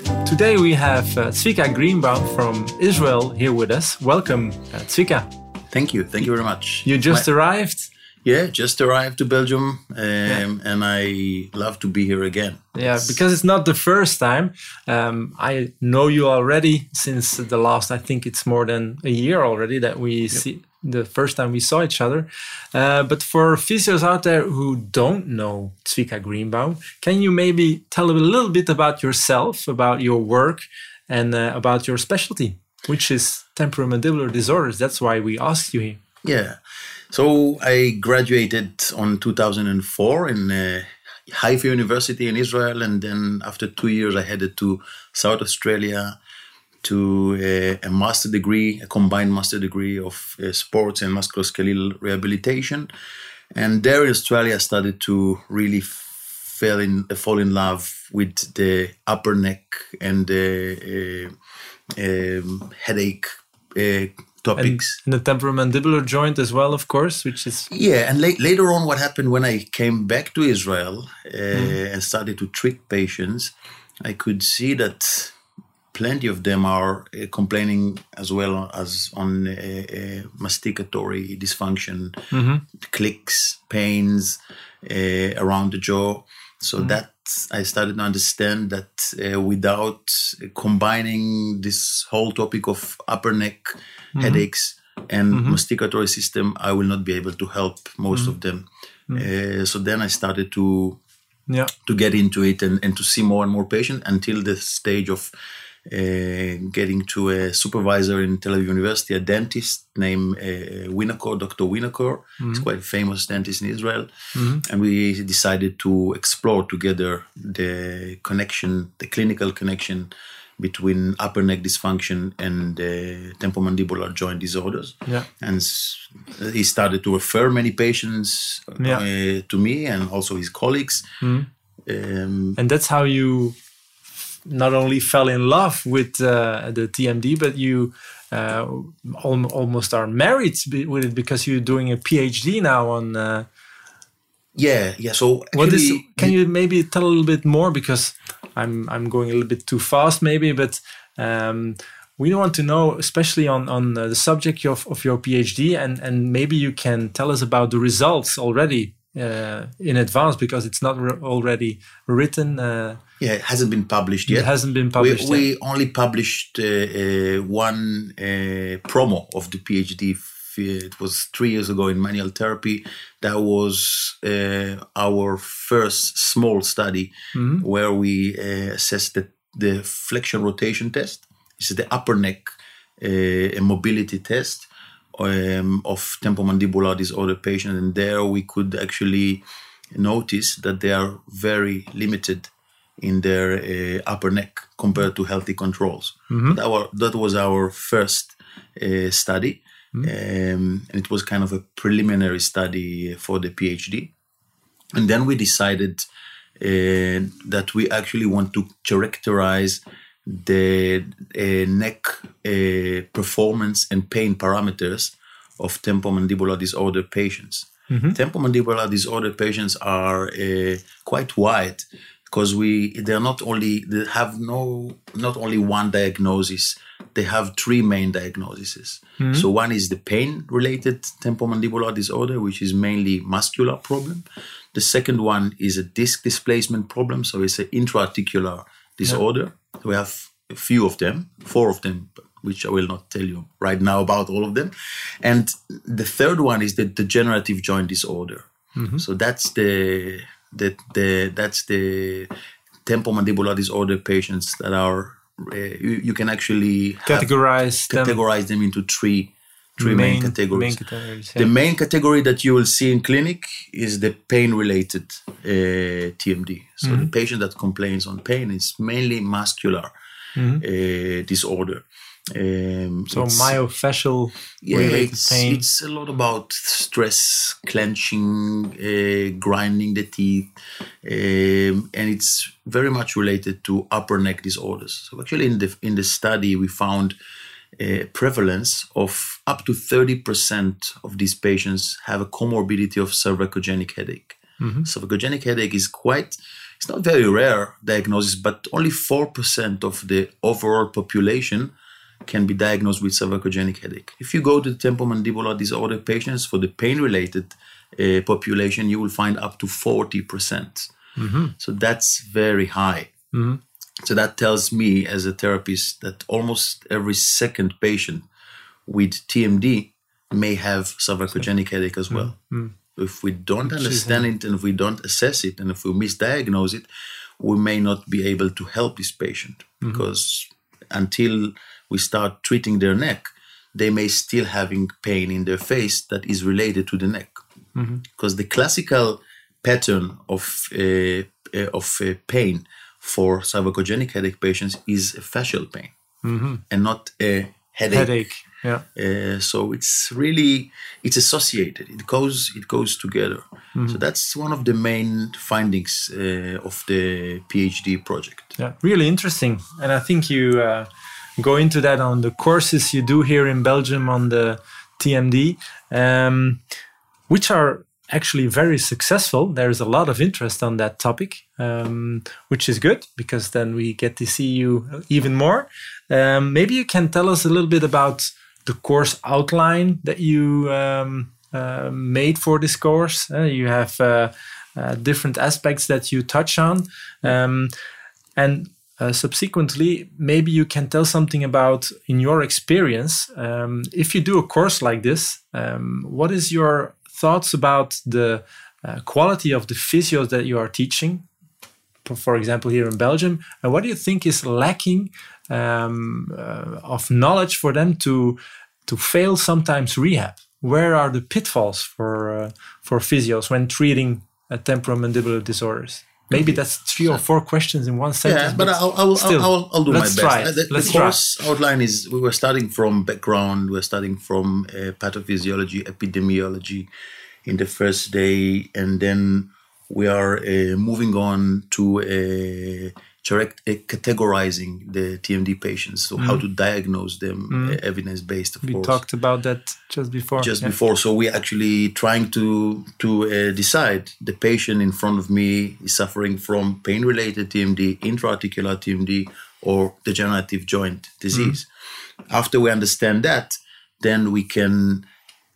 Today we have uh, Zvika Greenbaum from Israel here with us. Welcome, uh, Zvika. Thank you. Thank you very much. You just My- arrived. Yeah, just arrived to Belgium, um, and I love to be here again. Yeah, because it's not the first time. Um, I know you already since the last, I think it's more than a year already that we see the first time we saw each other. Uh, but for physios out there who don't know Zvika Greenbaum, can you maybe tell a little bit about yourself, about your work, and uh, about your specialty, which is temporomandibular disorders? That's why we asked you here. Yeah. So I graduated on 2004 in uh, Haifa University in Israel, and then after two years, I headed to South Australia to uh, a master degree, a combined master degree of uh, sports and musculoskeletal rehabilitation. And there in Australia, I started to really fell in fall in love with the upper neck and the uh, um, headache uh, And, topics. and the temporomandibular joint as well, of course, which is Yeah, and la- later on, what happened when I came back to Israel uh, and started to treat patients, I could see that plenty of them are uh, complaining as well as on uh, uh, masticatory dysfunction, clicks, pains uh, around the jaw. So that I started to understand that uh, without combining this whole topic of upper neck headaches and masticatory system, I will not be able to help most of them. Uh, so then I started to yeah. to get into it and, and to see more and more patients until the stage of getting to a supervisor in Tel Aviv University, a dentist named uh, Dr. Winocur. He's quite a famous dentist in Israel. And we decided to explore together the connection, the clinical connection between upper neck dysfunction and uh, temporomandibular joint disorders. Yeah. And he started to refer many patients Yeah. uh, to me and also his colleagues. Um, and that's how you not only fell in love with uh, the TMD, but you uh, al- almost are married with it because you're doing a PhD now on. Uh, yeah, yeah. So what is? actually, Can you maybe tell a little bit more because I'm I'm going a little bit too fast maybe, but. Um, we want to know, especially on, on the subject of, of your PhD, and, and maybe you can tell us about the results already uh, in advance because it's not re- already written. Uh, yeah, it hasn't been published yet. It hasn't been published We, yet. we only published uh, uh, one uh, promo of the PhD. It was three years ago in manual therapy. That was uh, our first small study Mm-hmm. where we uh, assessed the, the flexion rotation test. This is the upper neck uh, mobility test um, of temporomandibular disorder patients, and there we could actually notice that they are very limited in their uh, upper neck compared to healthy controls. That, wa- that was our first uh, study, um, and it was kind of a preliminary study for the PhD. And then we decided uh, that we actually want to characterize the uh, neck uh, performance and pain parameters of temporomandibular disorder patients. Temporomandibular disorder patients are uh, quite wide because we they're not only they have no not only one diagnosis they have three main diagnoses. So one is the pain related temporomandibular disorder which is mainly muscular problem. The second one is a disc displacement problem so it's an intraarticular disorder we have a few of them four of them which I will not tell you right now about all of them. And the third one is the degenerative joint disorder. So that's the the, the that's the temporomandibular disorder patients that are uh, you, you can actually categorize them categorize them into three three main, categories. main categories, The main category that you will see in clinic is the pain-related uh, TMD. So Mm-hmm. the patient that complains on pain is mainly muscular uh, disorder. Um, so myofascial yeah, related it's, pain. it's a lot about stress, clenching, uh, grinding the teeth, um, and it's very much related to upper neck disorders. So actually, in the in the study, we found a prevalence of up to thirty percent of these patients have a comorbidity of cervicogenic headache. Mm-hmm. Cervicogenic headache is quite, it's not very rare diagnosis, but only 4% of the overall population can be diagnosed with cervicogenic headache. If you go to the temporomandibular disorder patients for the pain related uh, population, you will find up to 40%. percent mm-hmm. So that's very high. Mm-hmm. So that tells me as a therapist that almost every second patient with TMD may have cervicogenic headache as well. If we don't understand it and if we don't assess it and if we misdiagnose it, we may not be able to help this patient because until we start treating their neck, they may still having pain in their face that is related to the neck. Because the classical pattern of uh, uh, of uh, pain for cervicogenic headache patients is a facial pain and not a headache. Headache. Yeah. Uh, so it's really it's associated. It goes it goes together. So that's one of the main findings uh, of the PhD project. Yeah, really interesting. And I think you uh, go into that on the courses you do here in Belgium on the TMD, um, which are actually very successful. There's a lot of interest on that topic, um, which is good because then we get to see you even more. Um, maybe you can tell us a little bit about the course outline that you um, uh, made for this course. Uh, you have uh, uh, different aspects that you touch on. Um, and uh, subsequently, maybe you can tell something about, in your experience, um, if you do a course like this, um, what is your thoughts about the uh, quality of the physios that you are teaching? For, example, here in Belgium, and what do you think is lacking um, uh, of knowledge for them to to fail sometimes rehab? Where are the pitfalls for uh, for physios when treating uh, temporomandibular disorders? Maybe that's three or four questions in one sentence. Yeah, but I'll, I'll, still, I'll, I'll, I'll do my let's best. try. Uh, The, Let's the try. outline is we were starting from background, we're starting from uh, pathophysiology, epidemiology in the first day, and then we are uh, moving on to uh, correct, uh, categorizing the TMD patients, so how to diagnose them, uh, evidence based, Mm. We course talked about that just before. just Yeah. before. So we're actually trying to to uh, decide the patient in front of me is suffering from pain-related TMD, intra-articular TMD, or degenerative joint disease. After we understand that, then we can